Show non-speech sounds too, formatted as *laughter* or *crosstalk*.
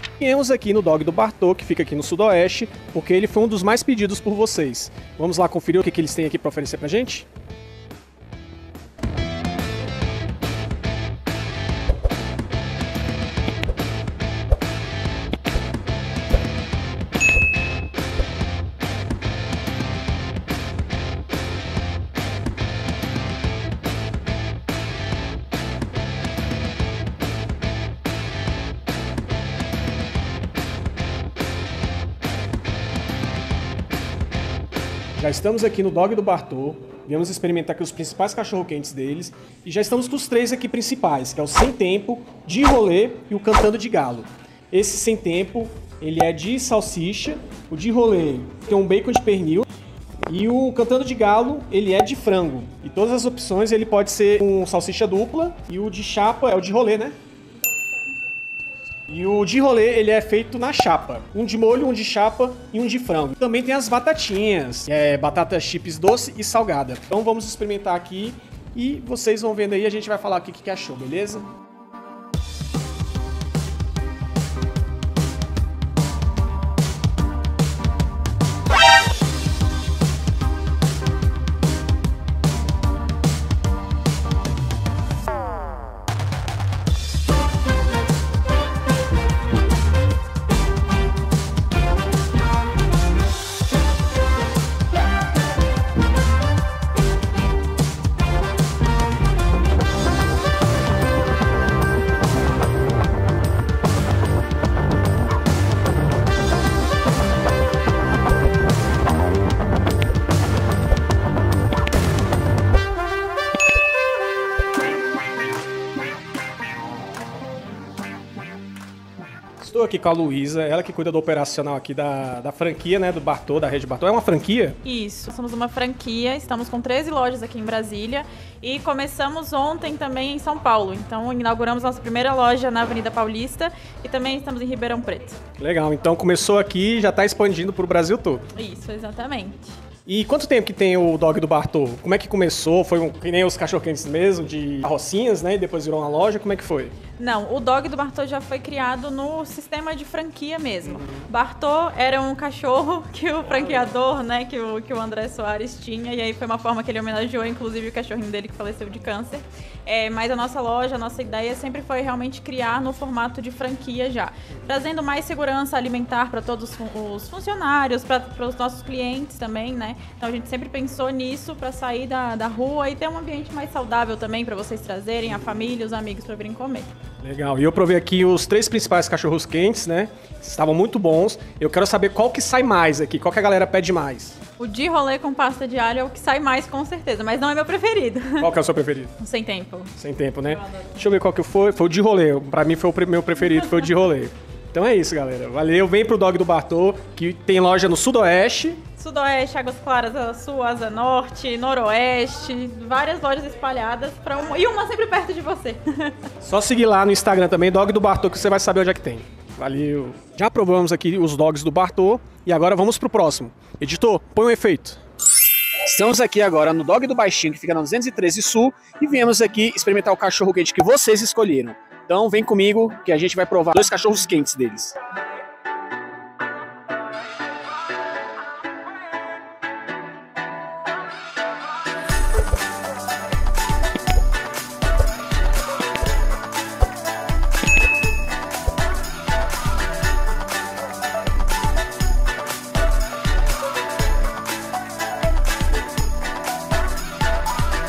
Viemos aqui no dog do Bartô, que fica aqui no sudoeste, porque ele foi um dos mais pedidos por vocês. Vamos lá conferir o que, que eles têm aqui para oferecer pra gente? Estamos aqui no Dog do Bartô, viemos experimentar aqui os principais cachorro-quentes deles e já estamos com os três aqui principais, que é o Sem Tempo, de Rolê e o Cantando de Galo. Esse Sem Tempo, ele é de salsicha, o de Rolê tem um bacon de pernil e o Cantando de Galo, ele é de frango. E todas as opções ele pode ser com salsicha dupla e o de chapa é o de rolê, né? E o de rolê, ele é feito na chapa. Um de molho, um de chapa e um de frango. Também tem as batatinhas, é batata chips doce e salgada. Então vamos experimentar aqui e vocês vão vendo aí, a gente vai falar o que, que achou, beleza? Aqui com a Luísa, ela que cuida do operacional aqui da, da franquia, né, do Bartô, da rede Bartô. É uma franquia? Isso, somos uma franquia, estamos com 13 lojas aqui em Brasília e começamos ontem também em São Paulo. Então inauguramos nossa primeira loja na Avenida Paulista e também estamos em Ribeirão Preto. Legal, então começou aqui e já está expandindo para o Brasil todo. Isso, exatamente. E quanto tempo que tem o dog do Bartô? Como é que começou? Foi um, que nem os cachorro-quentes mesmo, de carrocinhas, né? E depois virou uma loja? Como é que foi? Não, o dog do Bartô já foi criado no sistema de franquia mesmo. Bartô era um cachorro *laughs* que o franqueador, né, que o, que o André Soares tinha, e aí foi uma forma que ele homenageou, inclusive, o cachorrinho dele que faleceu de câncer. É, mas a nossa loja, a nossa ideia sempre foi realmente criar no formato de franquia já, trazendo mais segurança alimentar para todos os funcionários, para os nossos clientes também, né? Então a gente sempre pensou nisso para sair da, da rua e ter um ambiente mais saudável também para vocês trazerem a família, os amigos para virem comer. Legal. E eu provei aqui os três principais cachorros quentes, né? Estavam muito bons. Eu quero saber qual que sai mais aqui, qual que a galera pede mais. O de rolê com pasta de alho é o que sai mais com certeza, mas não é meu preferido. *laughs* Qual que é o seu preferido? *laughs* Sem tempo. Sem tempo, né? Deixa eu ver qual que foi. Foi o de rolê. Pra mim foi o meu preferido, foi o de rolê. Então é isso, galera. Valeu. Vem pro Dog do Bartô, que tem loja no Sudoeste. Sudoeste, Águas Claras, Asa Sul, Asa Norte, Noroeste, várias lojas espalhadas para uma, e uma sempre perto de você. *laughs* Só seguir lá no Instagram também, Dog do Bartô, que você vai saber onde é que tem. Valeu. Já provamos aqui os dogs do Bartô e agora vamos pro próximo. Editor, põe um efeito. Estamos aqui agora no Dog do Baixinho, que fica na 213 Sul, e viemos aqui experimentar o cachorro quente que vocês escolheram. Então vem comigo que a gente vai provar dois cachorros quentes deles.